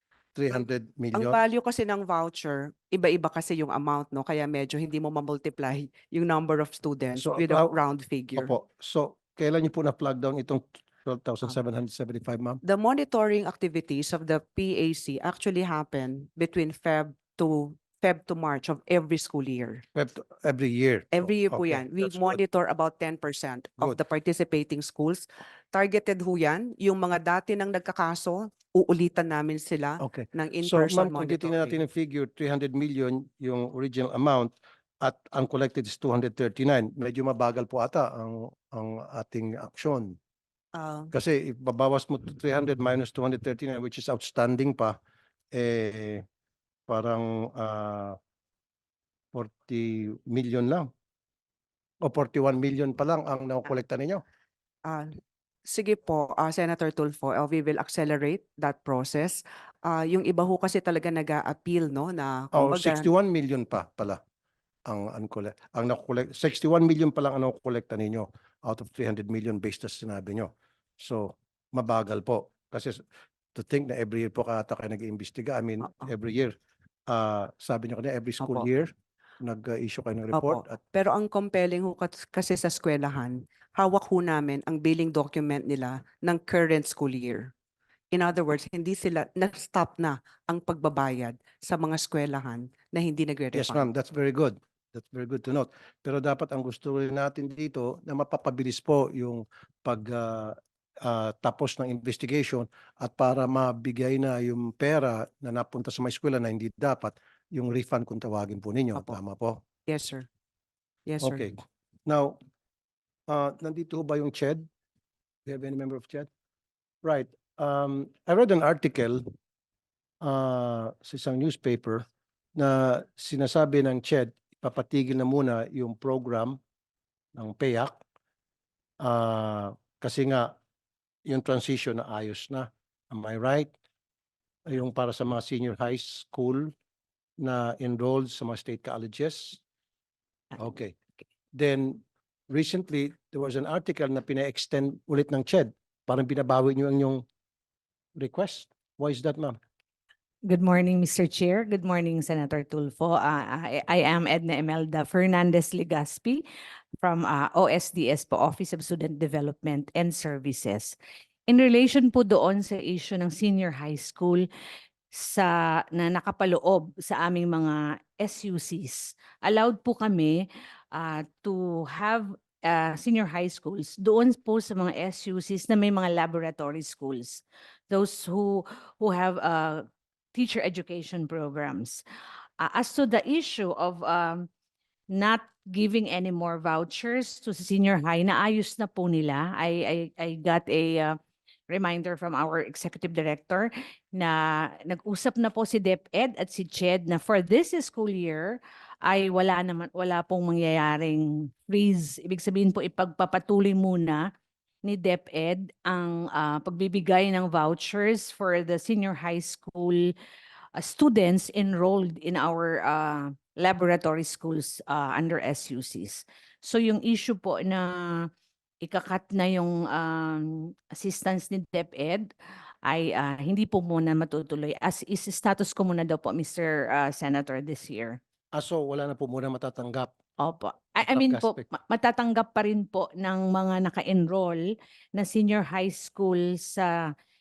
300 Ang million. value kasi ng voucher, iba-iba kasi yung amount, no? Kaya medyo hindi mo ma-multiply yung number of students So, with a round figure. Opo. So, kailan niyo po na-plug down itong 12,775, ma'am? The monitoring activities of the PAC actually happen between Feb to Feb to March of every school year. Feb to- Every year. Every year po Okay, yan. We that's good. monitor about 10% of Good. the participating schools. Targeted ho yan. Yung mga dati nang nagkakaso, uulitan namin sila Okay. ng So, in-person ma'am, kung titingnan natin monitoring. yung figure, 300 million yung original amount at uncollected is 239. Medyo mabagal po ata ang ang ating aksyon. Ah, Kasi if babawas mo to 300 minus 239 which is outstanding pa, eh parang ah 40 million lang. O 41 million pa lang ang nakolekta ninyo. ah, sige po, ah, Senator Tulfo, uh, we will accelerate that process. Ah, yung iba ho kasi talaga nag-a-appeal, no, na Oh, kumbaga, 61 million pa pala ang uncollect ang nakokolekta 61 million pa lang ang nakokolekta ninyo out of 300 million based sa sinabi nyo. So, mabagal po. Kasi to think na every year po kata kayo nag-iimbestiga. I mean, Oo. every year. Ah sabi nyo kanina, every school Opo. year, nag-issue kayo ng report. Opo. At Pero ang compelling ho kas- kasi sa eskwelahan, hawak ho namin ang billing document nila ng current school year. In other words, hindi sila, na-stop na ang pagbabayad sa mga eskwelahan na hindi yes, nagre-refund. ma'am, that's very good. That's very good to note. Pero dapat ang gusto rin natin dito na mapapabilis po yung pag ah, ah, tapos ng investigation at para mabigay na yung pera na napunta sa mga eskwela na hindi dapat, yung refund kung tawagin po ninyo. Opo. Tama po? Yes, sir. Yes, sir. Okay. Now, uh, nandito ho ba yung CHED? Do you have any member of CHED? Right. um, I read an article uh, sa isang newspaper na sinasabi ng CHED, ipapatigil na muna yung program ng PAYAC ah, kasi nga yung transition na ayos na. Am I right? Yung para sa mga senior high school na enrolled sa mga state colleges. Okay. Then recently, there was an article na pina-extend ulit ng CHED. Parang binabawi niyo ang yung request. Why is that, ma'am? Good morning, Mr. Chair. Good morning, Senator Tulfo. Uh, I, I am Edna Emelda Fernandez Legaspi from uh, OSDS po, Office of Student Development and Services. In relation po doon sa issue ng senior high school sa na nakapaloob sa aming mga SUCs, allowed po kami uh, to have uh, senior high schools doon po sa mga SUCs na may mga laboratory schools. Those who who have uh, teacher education programs. Uh, as to the issue of um, not giving any more vouchers to senior high, naayos na po nila. I, I, I got a uh, reminder from our executive director na nag-usap na po si DepEd at si CHED na for this school year ay wala naman wala pong mangyayaring freeze. Ibig sabihin po ipagpapatuloy muna ni DepEd ang ah, pagbibigay ng vouchers for the senior high school uh, students enrolled in our uh, laboratory schools uh, under SUCs. So yung issue po na ikakat na yung um, assistance ni DepEd ay ah, hindi po muna matutuloy as is status ko muna daw po Mr. uh, Senator this year. Aso, wala na po muna matatanggap. Opo. I, I mean po, ma- matatanggap pa rin po ng mga naka-enroll na senior high school sa